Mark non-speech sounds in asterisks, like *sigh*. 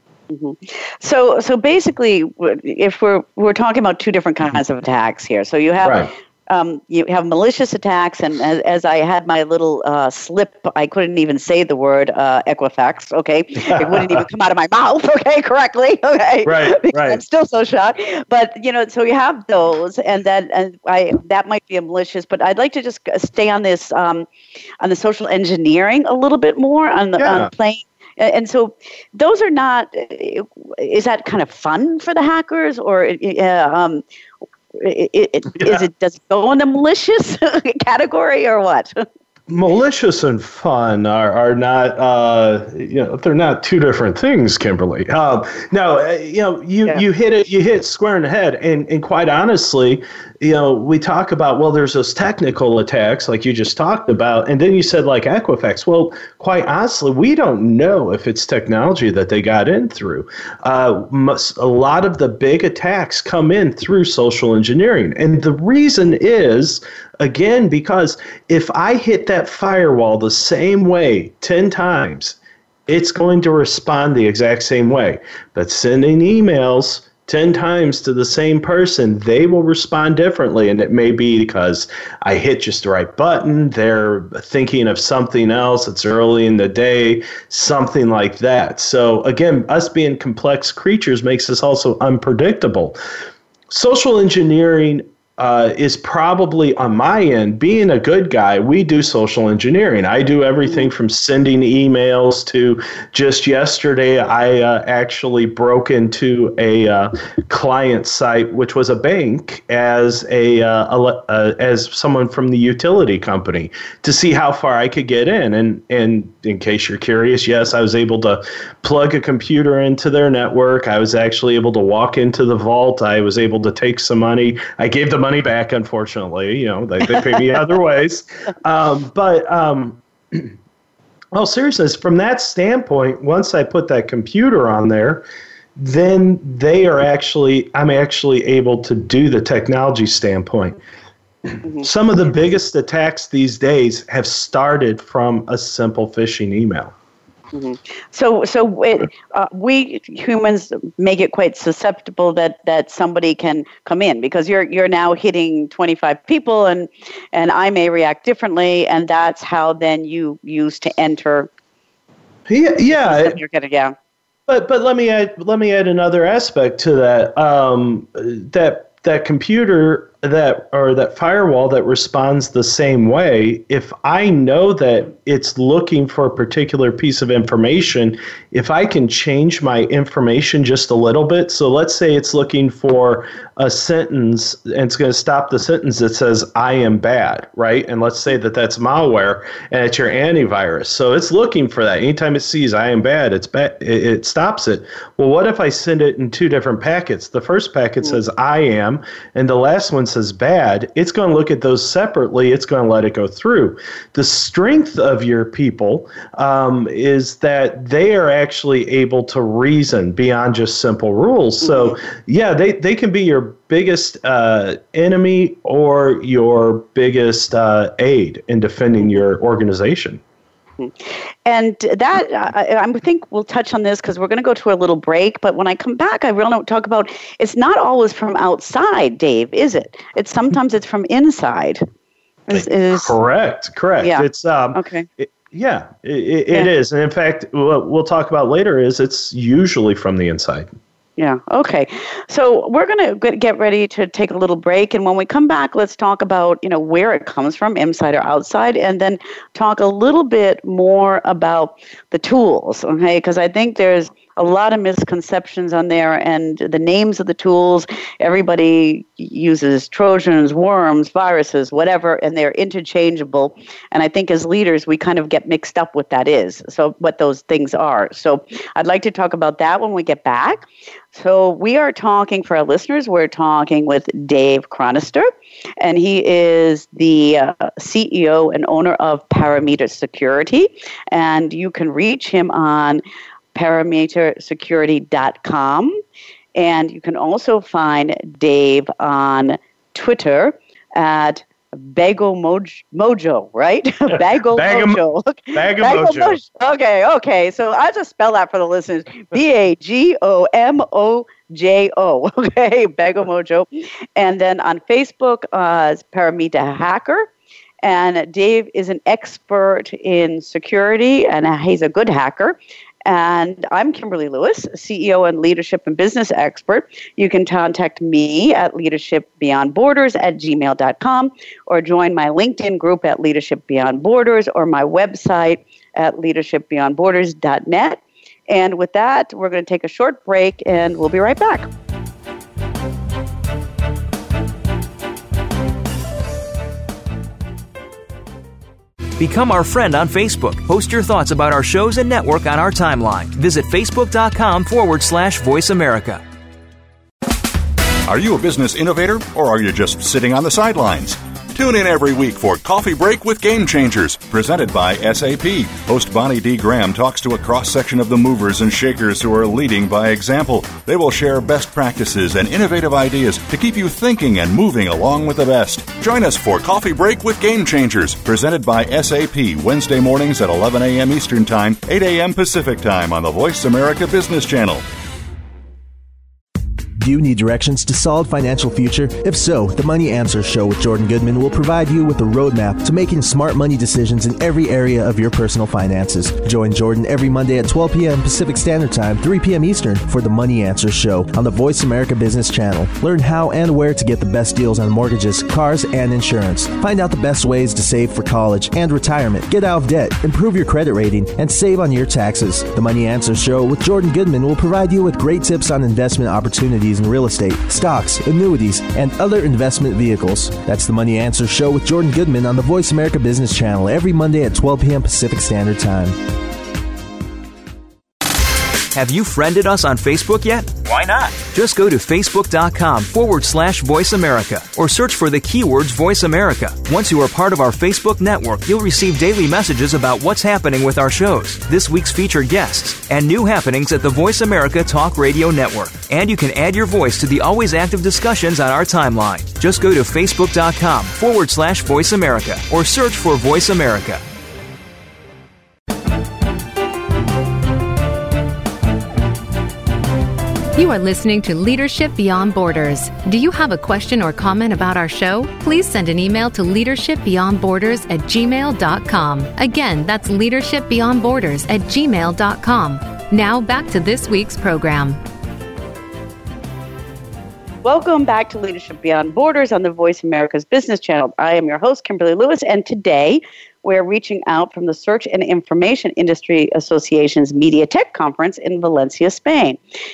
Mm-hmm. So, so basically, if we're we're talking about two different kinds of attacks here, so you have right um, you have malicious attacks, and as, as I had my little uh, slip, I couldn't even say the word uh, Equifax. Okay, *laughs* it wouldn't even come out of my mouth. *laughs* Okay, correctly. Okay, right, *laughs* right. I'm still so shocked. But you know, so you have those, and then and I that might be a malicious. But I'd like to just stay on this um, on the social engineering a little bit more on the yeah. on playing and so those are not is that kind of fun for the hackers or uh, um, it, it, yeah. is it does it go in the malicious *laughs* category or what? *laughs* malicious and fun are, are not uh, you know they're not two different things kimberly. Um, no uh, you know you, yeah. you hit it you hit square in the head. And, and quite honestly you know we talk about well there's those technical attacks like you just talked about. And then you said like equifax. Well quite honestly we don't know if it's technology that they got in through. Uh, a lot of the big attacks come in through social engineering. And the reason is Again, because if I hit that firewall the same way 10 times, it's going to respond the exact same way. But sending emails 10 times to the same person, they will respond differently. And it may be because I hit just the right button, they're thinking of something else, it's early in the day, something like that. So, again, us being complex creatures makes us also unpredictable. Social engineering uh, is probably on my end being a good guy we do social engineering. I do everything from sending emails to just yesterday i uh, actually broke into a uh, client site which was a bank as a, uh, uh, as someone from the utility company to see how far i could get in. And and in case you're curious yes i was able to plug a computer into their network. I was actually able to walk into the vault. I was able to take some money. I gave them money back, unfortunately. You know, they, they pay me other ways. *laughs* Um, but, um, *clears throat* well, seriously, from that standpoint, once I put that computer on there, then they are actually, I'm actually able to do the technology standpoint. Mm-hmm. Some of the biggest attacks these days have started from a simple phishing email. Mm-hmm. So, so it, uh, we humans make it quite susceptible that, that somebody can come in because you're you're now hitting 25 people and and I may react differently and that's how then you use to enter. Yeah, yeah. You're gonna yeah. But but let me add let me add another aspect to that. Um, that that computer that or that firewall that responds the same way if i know that it's looking for a particular piece of information if i can change my information just a little bit so let's say it's looking for a sentence and it's going to stop the sentence that says i am bad right? And let's say that that's malware and it's your antivirus. So it's looking for that. Anytime it sees i am bad it's bad it, it stops it. Well what if i send it in two different packets? The first packet mm. says i am and the last one as bad, it's going to look at those separately. It's going to let it go through. The strength of your people um, is that they are actually able to reason beyond just simple rules. So, mm-hmm. yeah, they, they can be your biggest uh, enemy or your biggest uh, aid in defending your organization. And that, I, I think we'll touch on this because we're going to go to a little break. But when I come back, I really want to talk about it's not always from outside, Dave, is it? It's sometimes it's from inside. Is, is, correct, correct. Yeah. It's um, okay. It, yeah, it, it yeah. is. And in fact, what we'll talk about later is it's usually from the inside. Yeah. Okay. So we're going to get ready to take a little break, and when we come back, let's talk about you know where it comes from, inside or outside, and then talk a little bit more about the tools. Okay, because I think there's a lot of misconceptions on there and the names of the tools everybody uses trojans worms viruses whatever and they're interchangeable. And i think as leaders we kind of get mixed up what that is so what those things are. So i'd like to talk about that when we get back. So we are talking for our listeners we're talking with dave Chronister, and he is the uh, ceo and owner of parameter security. And you can reach him on parametersecurity.com. And you can also find Dave on Twitter at Bagel Moj- Mojo, right? *laughs* Bagel Bag *laughs* Mojo. Bag of Mojo. Okay, okay. So I just spell that for the listeners. B A G O M O J O. *laughs* Okay, Bagel Mojo. And then on Facebook, uh, Paramita Hacker. And Dave is an expert in security, and he's a good hacker. And I'm Kimberly Lewis, CEO and leadership and business expert. You can contact me at Leadership Beyond Borders at gmail.com or join my LinkedIn group at Leadership Beyond Borders or my website at leadershipbeyondborders.net. And with that, we're going to take a short break and we'll be right back. Become our friend on Facebook. Post your thoughts about our shows and network on our timeline. Visit facebook.com forward slash voice America. Are you a business innovator or are you just sitting on the sidelines? Tune in every week for Coffee Break with Game Changers, presented by SAP. Host Bonnie D. Graham talks to a cross section of the movers and shakers who are leading by example. They will share best practices and innovative ideas to keep you thinking and moving along with the best. Join us for Coffee Break with Game Changers, presented by SAP, Wednesday mornings at 11 a.m. Eastern Time, 8 a.m. Pacific Time on the Voice America Business Channel. Do you need directions to solid financial future? If so, the Money Answer Show with Jordan Goodman will provide you with a roadmap to making smart money decisions in every area of your personal finances. Join Jordan every Monday at 12 p.m. Pacific Standard Time, 3 p.m. Eastern for the Money Answer Show on the Voice America Business Channel. Learn how and where to get the best deals on mortgages, cars, and insurance. Find out the best ways to save for college and retirement. Get out of debt, improve your credit rating, and save on your taxes. The Money Answer Show with Jordan Goodman will provide you with great tips on investment opportunities in real estate, stocks, annuities, and other investment vehicles. That's the Money Answer Show with Jordan Goodman on the Voice America Business Channel every Monday at 12 p.m. Pacific Standard Time. Have you friended us on Facebook yet? Why not? Just go to facebook.com forward slash voice America or search for the keywords voice America. Once you are part of our Facebook network, you'll receive daily messages about what's happening with our shows, this week's featured guests, and new happenings at the Voice America Talk Radio Network. And you can add your voice to the always active discussions on our timeline. Just go to facebook.com forward slash voice America or search for voice America. You are listening to Leadership Beyond Borders. Do you have a question or comment about our show? Please send an email to leadershipbeyondborders at gmail.com. Again, that's leadershipbeyondborders at gmail.com. Now back to this week's program. Welcome back to Leadership Beyond Borders on the Voice America's Business Channel. I am your host, Kimberly Lewis, and today we're reaching out from the Search and Information Industry Association's Media Tech Conference in Valencia, Spain.